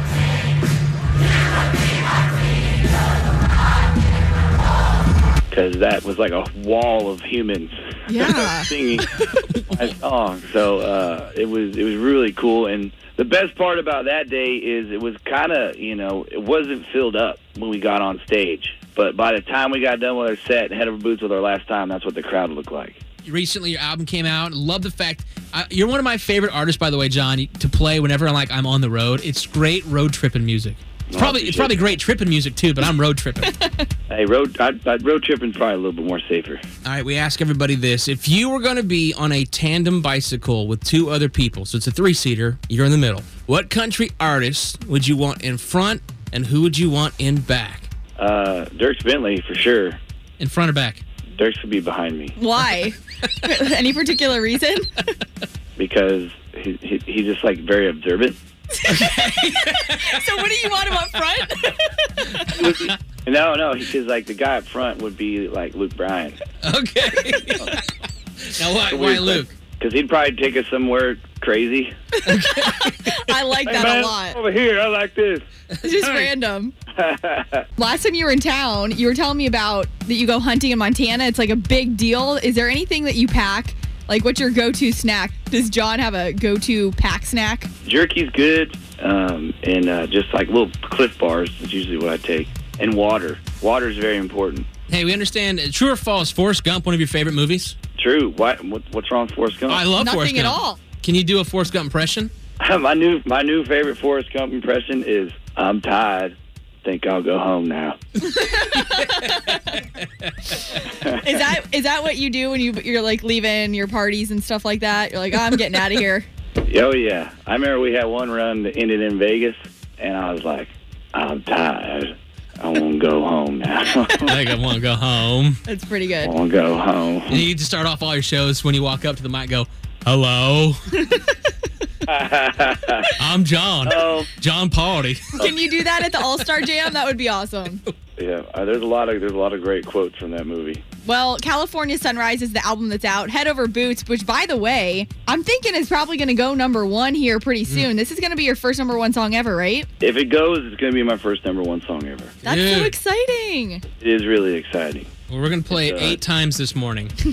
Because that was like a wall of humans Yeah. singing a song. So uh, it was it was really cool. And the best part about that day is it was kind of you know it wasn't filled up when we got on stage. But by the time we got done with our set and head over boots with our last time, that's what the crowd looked like. Recently, your album came out. Love the fact I, you're one of my favorite artists, by the way, John, to play whenever I'm like I'm on the road. It's great road tripping music. It's Well, I probably it's appreciate probably it. great tripping music too, but I'm road tripping. Hey, road I, I, road tripping's probably a little bit more safer. All right, we ask everybody this. If you were going to be on a tandem bicycle with two other people, so it's a three seater, you're in the middle, what country artist would you want in front and who would you want in back? Uh, Dirk's Bentley for sure. In front or back? Dirk's would be behind me Why? Any particular reason? because he, he, he's just like very observant. so, what do you want him up front? No, no, because like the guy up front would be like Luke Bryan. Okay. now, why, why Weird, Luke? Because he'd probably take us somewhere crazy. I like that a lot. over here. I like this. It's just All right. random. Last time you were in town, you were telling me about that you go hunting in Montana. It's like a big deal. Is there anything that you pack? Like, what's your go to snack? Does John have a go to pack snack? Jerky's good, um, and uh, just like little Cliff bars is usually what I take, and water. Water is very important. Hey, we understand. uh, True or false, Forrest Gump, one of your favorite movies? True. Why, what, what's wrong with Forrest Gump? I love Nothing Forrest at Gump. all. Can you do a Forrest Gump impression? my new my new favorite Forrest Gump impression is I'm tired. Think I'll go home now. Is that is that what you do when you you're like leaving your parties and stuff like that? You're like, I'm getting out of here. Oh yeah, I remember we had one run that ended in Vegas, and I was like, I'm tired. I want to go home now. I think I want to go home. That's pretty I good. want to go home. You need to start off all your shows when you walk up to the mic, go, hello, I'm John. Oh. John Party. Can you do that at the All Star Jam? That would be awesome. Yeah, uh, there's a lot of there's a lot of great quotes from that movie. Well, California Sunrise is the album that's out. Head Over Boots, which, by the way, I'm thinking is probably going to go number one here pretty soon. This is going to be your first number one song ever, right? If it goes, it's going to be my first number one song ever. That's Dude. so exciting. It is really exciting. Well, we're gonna play it It's, uh, eight times this morning.